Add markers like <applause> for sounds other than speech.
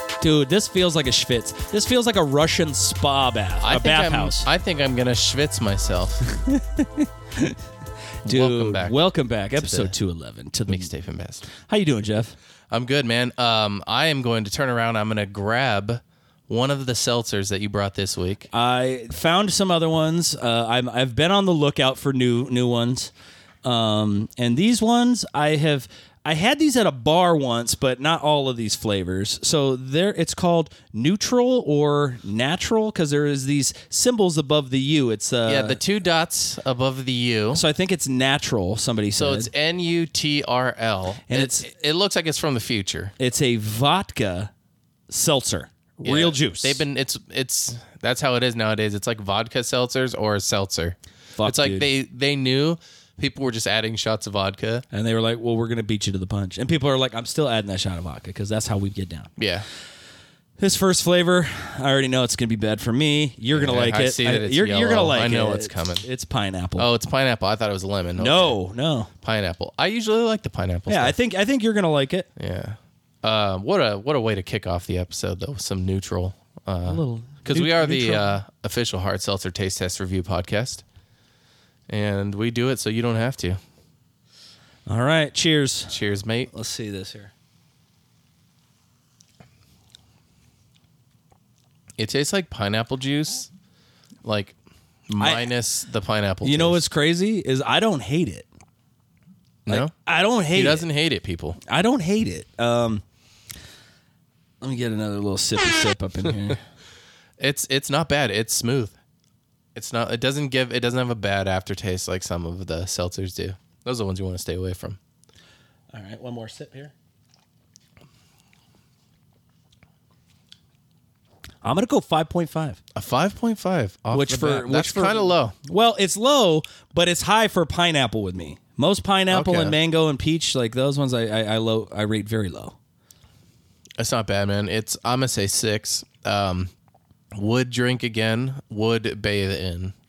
Dude, this feels like a schwitz. This feels like a Russian spa bath, I a think I'm- bathhouse. I think I'm gonna schwitz myself. <laughs> Dude, welcome back Welcome back, the episode two eleven to the mixtape and best. How you doing, Jeff? I'm good, man. Um, I am going to turn around. I'm gonna grab one of the seltzers that you brought this week. Uh, I found some other ones. Uh, I'm, I've been on the lookout for new new ones, um, and these ones I have. I had these at a bar once, but not all of these flavors. So there, it's called neutral or natural because there is these symbols above the U. It's uh, yeah, the two dots above the U. so I think it's natural. Somebody So said it's N U T R L, And and it's- it's it looks like it's from the future. it's a vodka seltzer, Yeah. real juice. They've been it's it's that's how it is nowadays. It's like vodka seltzers or a seltzer. Fuck, it's like dude. they they knew people were just adding shots of vodka. and they were like, "Well, we're gonna beat you to the punch." And people are like, "I'm still adding that shot of vodka because that's how we get down." Yeah. This first flavor, I already know it's gonna be bad for me. You're gonna Yeah, like I it. see that it's you're, you're gonna yellow. like it. I know what's coming. It's pineapple. Oh, it's pineapple. I thought it was lemon. Okay. no, no. pineapple. I usually like the pineapple. Yeah, I stuff. think I think you're gonna like it. yeah. Uh, what a what a way to kick off the episode though. with Some neutral. Uh, little because neut- we are the neutral. uh, official hard seltzer taste test review podcast, and we do it so you don't have to. All right, cheers. Cheers, mate. Let's see this here. It tastes like pineapple juice, like minus the pineapple. You know taste. what's crazy is I don't hate it. no? I don't hate he it. doesn't hate it, people. I don't hate it. Um, let me get another little sippy sip up in here. It's it's not bad. It's smooth. It's not. It doesn't give. It doesn't have a bad aftertaste like some of the seltzers do. Those are the ones you want to stay away from. All right, one more sip here. I'm gonna go five point five. A five point five, Which for- which that's for- kind of low. Well, it's low, but it's high for pineapple with me. Most pineapple Okay. and mango and peach, like those ones, I I, I low I rate very low. It's not bad, man. It's I'm gonna say six. Um, would drink again. Would bathe in.